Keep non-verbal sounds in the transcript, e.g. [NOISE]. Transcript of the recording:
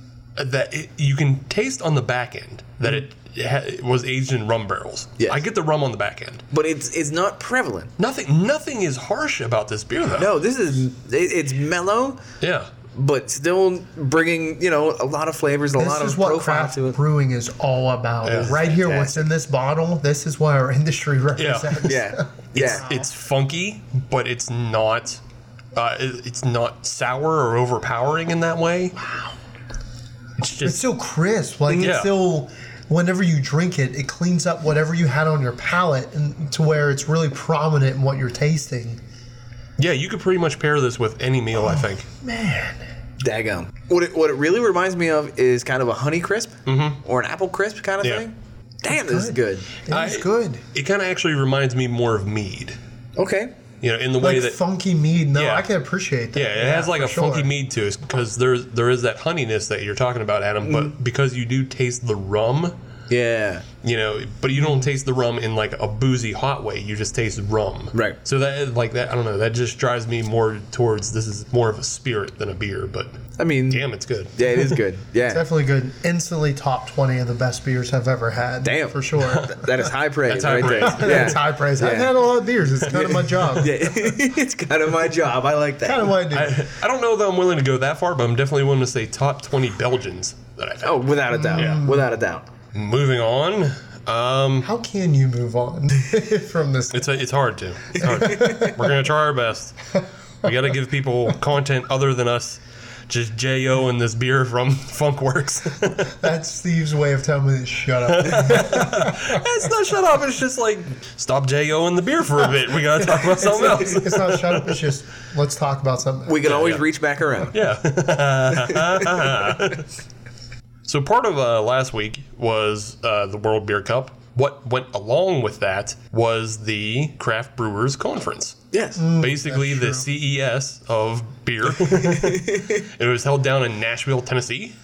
uh, that it, you can taste on the back end that it, ha- it was aged in rum barrels. Yes. I get the rum on the back end. but it's it's not prevalent. Nothing nothing is harsh about this beer though. No, this is it, it's mellow, Yeah. but still bringing you know a lot of flavors, a lot This of is what profile craft to it. brewing is all about. Yeah. Right here, what's in this bottle, this is what our [LAUGHS] industry represents. Yeah, [LAUGHS] It's, yeah. it's funky, but it's not uh, it- it's not sour or overpowering in that way. Wow. It's just It's still crisp. Like, Yeah. it's still, whenever you drink it, it cleans up whatever you had on your palate and to where it's really prominent in what you're tasting. yeah, you could pretty much pair this with any meal, I think. Daggum. What it, what it really reminds me of is kind of a honey crisp or an apple crisp kind of Mm-hmm. Yeah. thing. Damn, this is good. It's I- good. It kind of actually reminds me more of mead. Okay. You know, in the way Like that funky mead. No, Yeah. I can appreciate that. Yeah, it has like for a funky sure. mead to it because there there is that honeyness that you're talking about, Adam. Mm. But because you do taste the rum, Yeah. you know, but you don't taste the rum in like a boozy hot way. You just taste rum, Right. So that like that, I don't know. That just drives me more towards this is more of a spirit than a beer. But I mean, damn, it's good. yeah, it is [LAUGHS] good. Yeah. Definitely good. Instantly top 20 of the best beers I've ever had. Damn. For sure. [LAUGHS] That is high praise That's high right there. [LAUGHS] praise. [LAUGHS] Yeah. That's high praise. I've Yeah. had a lot of beers. It's kind of my job. [LAUGHS] Yeah. [LAUGHS] it's kind of my job. I like that. Kind of what I do. I, I don't know that I'm willing to go that far, but I'm definitely willing to say top 20 Belgians that I've had. oh, without a doubt. Yeah. Without a doubt. Moving on, um, How can you move on [LAUGHS] from this? It's it's hard to. It's hard. We're gonna try our best. We got to give people content other than us. Just Jo and this beer from [LAUGHS] Funkworks. That's Steve's way of telling me to shut up. it's not shut up. It's just like stop Jo and the beer for a bit. We gotta talk about something else. [LAUGHS] it's not shut up. It's just let's talk about something. We can always yeah. reach back around. Yeah. [LAUGHS] so part of uh, last week was uh, the World Beer Cup. What went along with that was the Craft Brewers Conference. Yes. basically the CES of beer. it was held down in Nashville, Tennessee.